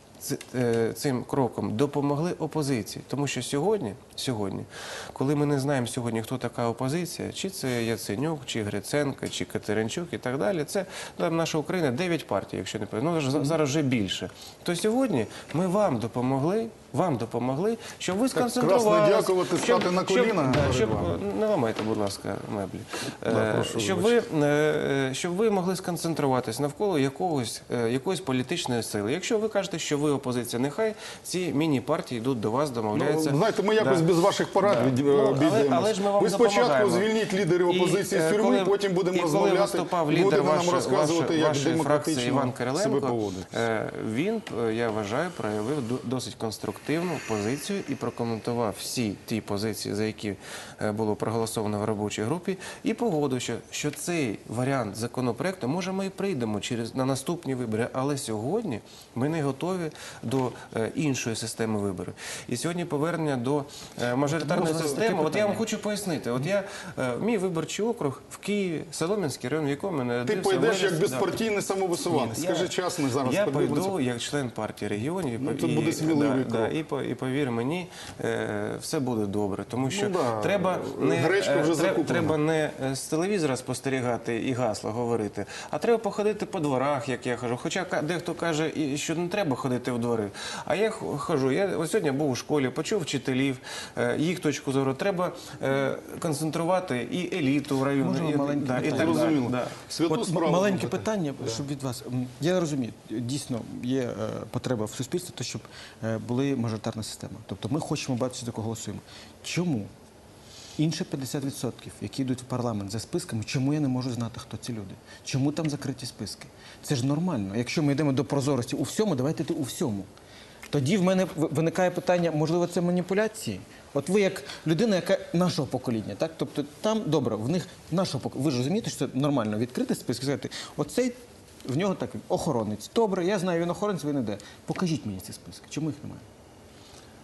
цим кроком допомогли опозиції. Тому що сьогодні, сьогодні, коли ми не знаємо сьогодні, хто така опозиція, чи це Яценюк, чи Гриценко, чи Катеринчук і так далі, це там наша Україна 9 партій, якщо не ну, зараз вже більше. То сьогодні ми вам допомогли. Вам допомогли, щоб ви сконцентрувалися. красно дякувати, стати на коліна, Щоб, щоб, не ламайте, будь ласка, меблі. Да, Е, щоб, ви, е, щоб ви могли сконцентруватись навколо якогось, е, якоїсь політичної сили. Якщо ви кажете, що ви опозиція, нехай ці міні-партії йдуть до вас, домовляються. Ну, знаєте, ми якось Да. без ваших порад Да. від, Ну, але- але ж ми вам Ви спочатку допомагаємо. звільніть лідерів опозиції е, з тюрми, потім будемо і коли виступав лідер нам розказувати, як вашої фракції Іван Кириленко, е, він, е, я вважаю, проявив до- досить конструктивну позицію і прокоментував всі ті позиції, за які е, було проголосовано в робочій групі, і погодив, що, що цей варіант законопроекту, може, ми і прийдемо через на наступні вибори, але сьогодні ми не готові до е, іншої системи виборів. І сьогодні повернення до е, мажоритарної системи. От я вам хочу пояснити. От я мій виборчий округ в Києві, Солом'янський район, в якому мене Ти пойдеш як безпартійний самовисуванець. Скажи я- чесно зараз. Я пойду як член партії регіонів. Ну, і- буде сміливий да, да. І, по- і повір мені, е, все буде добре. Тому що Ну да, треба не гречка вже е, треба, закуплена. треба не е, з телевізора спостерігати і гасла говорити, а треба походити по дворах, як я кажу. Хоча ка- дехто каже, і що не треба ходити в двори. А я хожу. Я ось сьогодні був у школі, почув вчителів, е, їх точку зору. Треба е, концентрувати і еліту в районі. Можна і, маленьке да, питання? Зрозуміло. Да. От маленьке питання, щоб від вас. Я розумію, дійсно є потреба в суспільстві, то щоб була мажоритарна система. Тобто ми хочемо бачити, за кого голосуємо. Чому інші 50%, які йдуть в парламент за списками, чому я не можу знати, хто ці люди? Чому там закриті списки? Це ж нормально. Якщо ми йдемо до прозорості у всьому, давайте йти у всьому. Тоді в мене виникає питання, можливо, це маніпуляції. От ви як людина, яка нашого покоління, так? Тобто там добре, в них нашого покоління. Ви ж розумієте, що це нормально відкрити список і сказати, оцей в нього так охоронець. Добре, я знаю, він охоронець, він іде. Покажіть мені ці списки. Чому їх немає?